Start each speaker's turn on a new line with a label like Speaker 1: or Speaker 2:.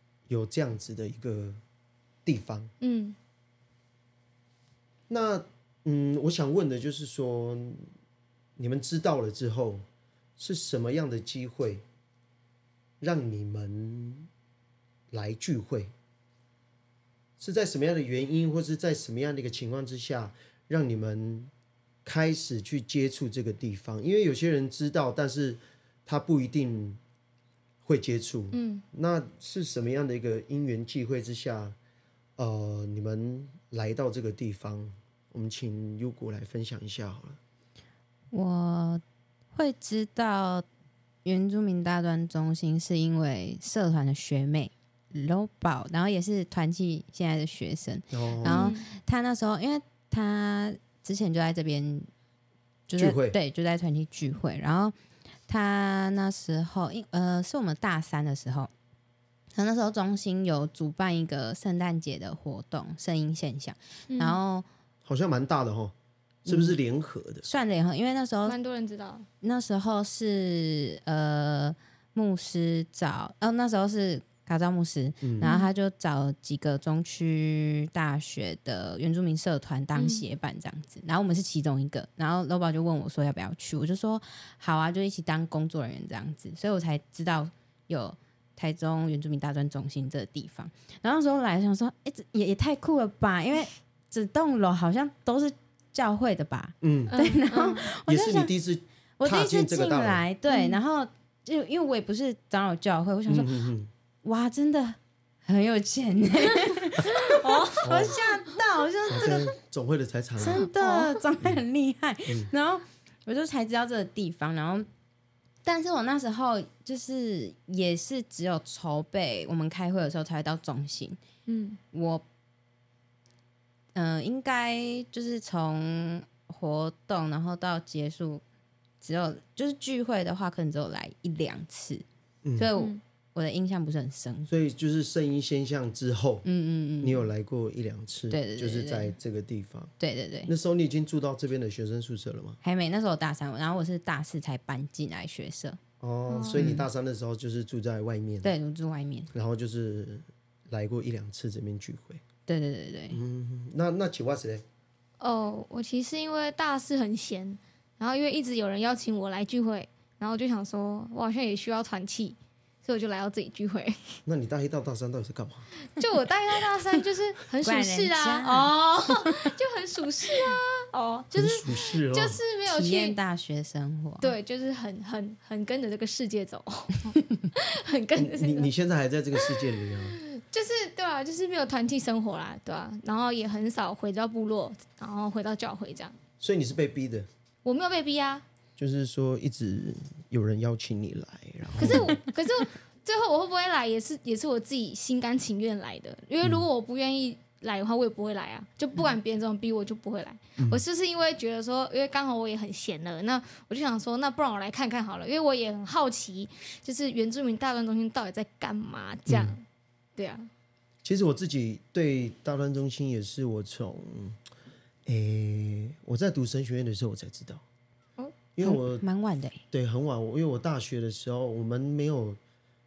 Speaker 1: 有这样子的一个地方。
Speaker 2: 嗯，
Speaker 1: 那嗯，我想问的就是说，你们知道了之后，是什么样的机会让你们来聚会？是在什么样的原因，或是在什么样的一个情况之下，让你们开始去接触这个地方？因为有些人知道，但是他不一定会接触。
Speaker 2: 嗯，
Speaker 1: 那是什么样的一个因缘际会之下，呃，你们来到这个地方？我们请优谷来分享一下好了。
Speaker 3: 我会知道原住民大专中心是因为社团的学妹 l 宝，然后也是团契现在的学生。
Speaker 1: 哦，
Speaker 3: 然后
Speaker 2: 嗯
Speaker 3: 她那时候，因为她之前就在这边，就是
Speaker 1: 聚会
Speaker 3: 对，就在团契聚会。然后她那时候，因呃，是我们大三的时候，她那时候中心有主办一个圣诞节的活动，声音现象，
Speaker 2: 嗯
Speaker 3: 然后
Speaker 1: 好像蛮大的哈，是不是联合的？
Speaker 3: 算了以后，因为那时候
Speaker 2: 嗯蛮多人知道，
Speaker 3: 那时候是呃牧师找，哦那时候是卡扎牧师，然后他就找几个中区大学的原住民社团当协办这样子，然后我们是其中一个，然后 Lobo 就问我说要不要去，我就说好啊，就一起当工作人员这样子，所以我才知道有。台中原住民大专中心这个地方，然后那时候来想说，哎、这也也太酷了吧！因为整栋楼好像都是教会的吧，
Speaker 1: 嗯，
Speaker 2: 对，然后
Speaker 3: 我
Speaker 1: 也
Speaker 3: 在
Speaker 1: 是你
Speaker 3: 想
Speaker 1: 第一次，
Speaker 3: 我第
Speaker 1: 踏
Speaker 3: 一
Speaker 1: 进
Speaker 3: 次
Speaker 1: 这个
Speaker 3: 进
Speaker 1: 大楼
Speaker 3: 来，对，
Speaker 2: 嗯
Speaker 3: 然后就因为我也不是长老教会，我想说，
Speaker 1: 嗯
Speaker 3: 哇，真的很有钱呢，
Speaker 1: 嗯嗯，
Speaker 3: 吓到，我就
Speaker 1: 这个总会的财产啊，
Speaker 3: 真
Speaker 2: 哦
Speaker 3: 的长得很厉害，
Speaker 2: 嗯
Speaker 3: 然后我就才知道这个地方，然后。但是我那时候就是也是只有筹备，我们开会的时候才会到中心。
Speaker 2: 嗯
Speaker 3: 我，嗯、应该就是从活动然后到结束，只有就是聚会的话，可能只有来一两次，
Speaker 1: 嗯
Speaker 3: 所以我
Speaker 2: 嗯
Speaker 3: 我的印象不是很深。
Speaker 1: 所以就是圣婴现象之后，
Speaker 3: 嗯嗯
Speaker 1: 你有来过一两次，
Speaker 3: 对对对
Speaker 1: 就是
Speaker 3: 对哎
Speaker 1: 在这个地方。
Speaker 3: 对对对，
Speaker 1: 那时候你已经住到这边的学生宿舍了吗？
Speaker 3: 还没那时候我大三，然后我是大四才搬进来学社，
Speaker 1: 哦，
Speaker 2: 哦
Speaker 1: 所以你大三的时候就是住在外面，，
Speaker 3: 对，我住外面。
Speaker 1: 然后就是来过一两次这边聚会。
Speaker 3: 对对对对，
Speaker 1: 嗯，那那请问谁嘞？
Speaker 2: 哦，我其实因为大四很闲，然后因为一直有人邀请我来聚会，然后我就想说，我好像也需要喘气，所以我就来到这里聚会。
Speaker 1: 那你大一到大三到底是干嘛？
Speaker 2: 就我大一到大三就是很属事
Speaker 3: 怪人
Speaker 2: 啊，
Speaker 3: 家
Speaker 2: 哦， 就很属事啊，哦，就是
Speaker 1: 很属实哦，
Speaker 2: 就是没有
Speaker 3: 体验
Speaker 2: 去，
Speaker 3: 大学生活。
Speaker 2: 对，就是很很很跟着这个世界走， 很跟着这
Speaker 1: 你
Speaker 2: 个
Speaker 1: 你现在还在这个世界里啊？
Speaker 2: 就是对啊，就是没有团体生活啦，对啊，然后也很少回到部落，然后回到教会这样。
Speaker 1: 所以你是被逼的，
Speaker 2: 我没有被逼啊，
Speaker 1: 就是说一直有人邀请你来，然后
Speaker 2: 可是我， 可是我最后我会不会来，也是也是我自己心甘情愿来的。因为如果我不愿意来的话，我也不会来啊。就不管别人怎么逼我，就不会来。我就是因为觉得说，因为刚好我也很闲了，那我就想说，那不然我来看看好了，因为我也很好奇，就是原住民大专中心到底在干嘛这样。对啊，
Speaker 1: 其实我自己对大专中心也是我从，诶、我在读神学院的时候我才知道，
Speaker 2: 哦
Speaker 1: 因为我
Speaker 3: 蛮晚的欸，
Speaker 1: 对很晚，我因为我大学的时候我们没有，